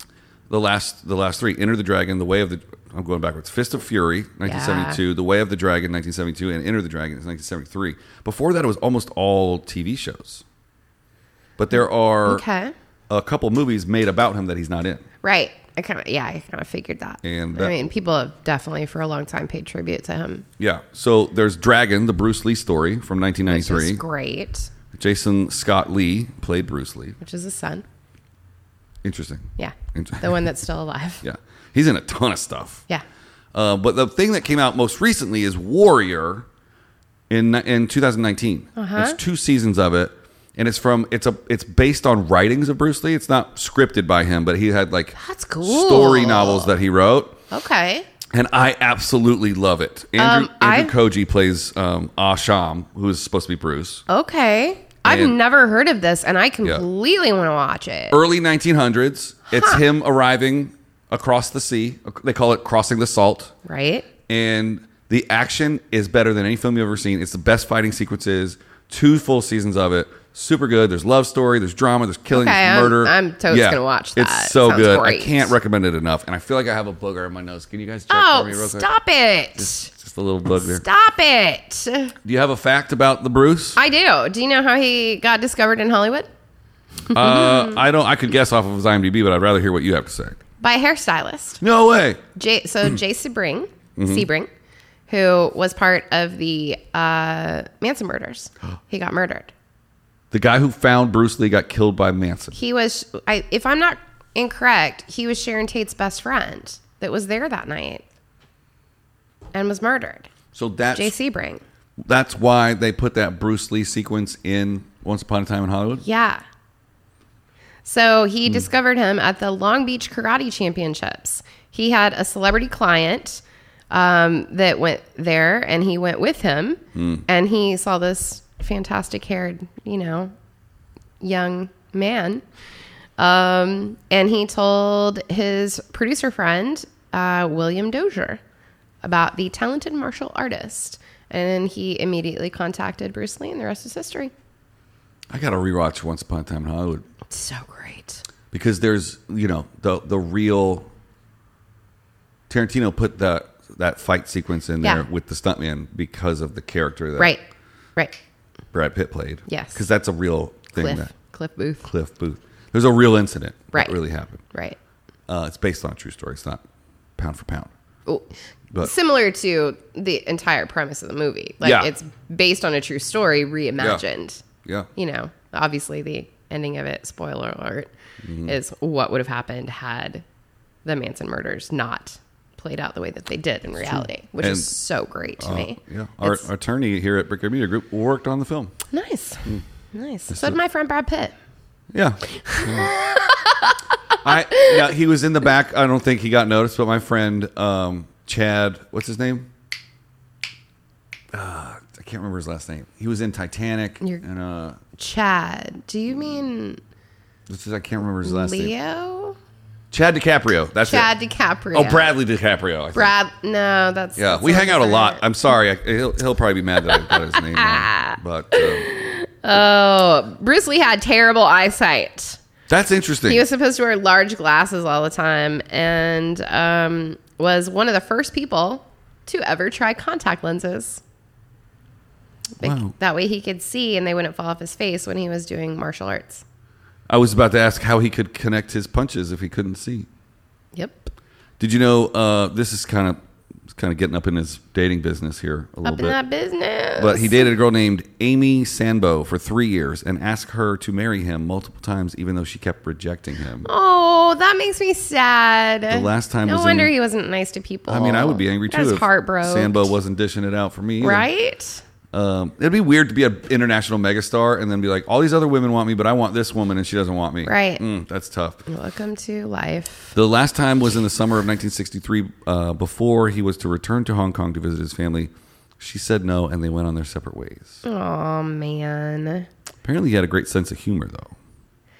The last, the last three: Enter the Dragon, The Way of the. I'm going backwards. Fist of Fury, 1972. The Way of the Dragon, 1972, and Enter the Dragon is 1973. Before that, it was almost all TV shows. But there are Okay. a couple movies made about him that he's not in. Right. I kind of yeah, I kind of figured that. And I that- mean, people have definitely for a long time paid tribute to him. Yeah. So there's Dragon, the Bruce Lee story from Which is 1993. great. Jason Scott Lee played Bruce Lee. Which is his son. Interesting. Yeah. Interesting. The one that's still alive. Yeah. He's in a ton of stuff. Yeah. Uh, but the thing that came out most recently is Warrior in in 2019. Uh-huh. There's two seasons of it, and it's from it's a it's based on writings of Bruce Lee. It's not scripted by him, but he had like That's cool. story novels that he wrote, Okay. and I absolutely love it. Andrew, Um, I- Andrew Koji plays um, Asham, who is supposed to be Bruce. Okay. I've And- Er, never heard of this and I completely want to watch it. early 1900s. It's him arriving across the sea. They call it crossing the salt. Right? And the action is better than any film you've ever seen. It's the best fighting sequences. Two full seasons of it. Super good. There's love story. There's drama. There's killing. Okay, there's I'm- murder. I'm totes gonna watch that. It's so Sounds good. great. I can't recommend it enough. And I feel like I have a booger in my nose. Can you guys check for Oh, me real quick? stop it. Just a little bug there. Stop it. Do you have a fact about the Bruce? I do. Do you know how he got discovered in Hollywood? Uh, I don't. I could guess off of his IMDb, but I'd rather hear what you have to say. By a hairstylist. No way. Jay, Hmm. so Jay Sebring, Mm-hmm. Sebring, who was part of the uh, Manson murders. He got murdered. The guy who found Bruce Lee got killed by Manson. He was, I, if I'm not incorrect, he was Sharon Tate's best friend that was there that night and was murdered. So that's Jay Sebring. that's why they put that Bruce Lee sequence in Once Upon a Time in Hollywood. Yeah. So he discovered him at the Long Beach Karate Championships. He had a celebrity client um, that went there, and he went with him, and he saw this fantastic-haired, you know, young man, um, and he told his producer friend uh, William Dozier about the talented martial artist, and he immediately contacted Bruce Lee, and the rest is history. I got to rewatch Once Upon a Time in Hollywood So great. because there's you know the the real Tarantino put that that fight sequence in there Yeah. with the stuntman because of the character that Right. Right. Brad Pitt played. Yes. because that's a real thing. Cliff. That Cliff Booth. Cliff Booth. There's a real incident Right. that really happened. Right. Uh, it's based on a true story. It's not pound for pound. Oh. But- Similar to the entire premise of the movie. Like Yeah. it's based on a true story reimagined. Yeah. You know, obviously the ending of it, spoiler alert, Mm-hmm. is what would have happened had the Manson murders not played out the way that they did in reality, which And, is so great to Uh, me. yeah. Our, It's- our attorney here at Bricker Media Group worked on the film. nice. Mm. Nice. So did my friend Brad Pitt. Yeah. I yeah, he was in the back. I don't think he got noticed, but my friend um, Chad, what's his name? Uh, I can't remember his last name. He was in Titanic, You're- and uh, Chad, do you mean this is, Mm, I can't remember his last name. Leo? Chad DiCaprio. That's Chad it. DiCaprio. Oh, Bradley DiCaprio. I think. Brad, no, that's Yeah, that's we hang out a lot. different. I'm sorry. I, he'll, he'll probably be mad that I got his name wrong. But uh, Bruce Lee had terrible eyesight. that's interesting. He was supposed to wear large glasses all the time, and um, was one of the first people to ever try contact lenses. Like, Wow. That way he could see, and they wouldn't fall off his face when he was doing martial arts. I was about to ask how he could connect his punches if he couldn't see. Yep. Did you know uh, this is kind of kind of getting up in his dating business here a little Up bit? in that business. but he dated a girl named Amy Sanbo for three years and asked her to marry him multiple times, even though she kept rejecting him. Oh, that makes me sad. The last time No was in- wonder he wasn't nice to people. I mean, I would be angry That too was if heartbroken. Sanbo wasn't dishing it out for me. either. right? Um, it'd be weird to be an international megastar and then be like, all these other women want me, but I want this woman and she doesn't want me. Right. Mm, that's tough. Welcome to life. The last time was in the summer of 1963, uh, before he was to return to Hong Kong to visit his family. She said no, and they went on their separate ways. Oh man. Apparently, he had a great sense of humor, though.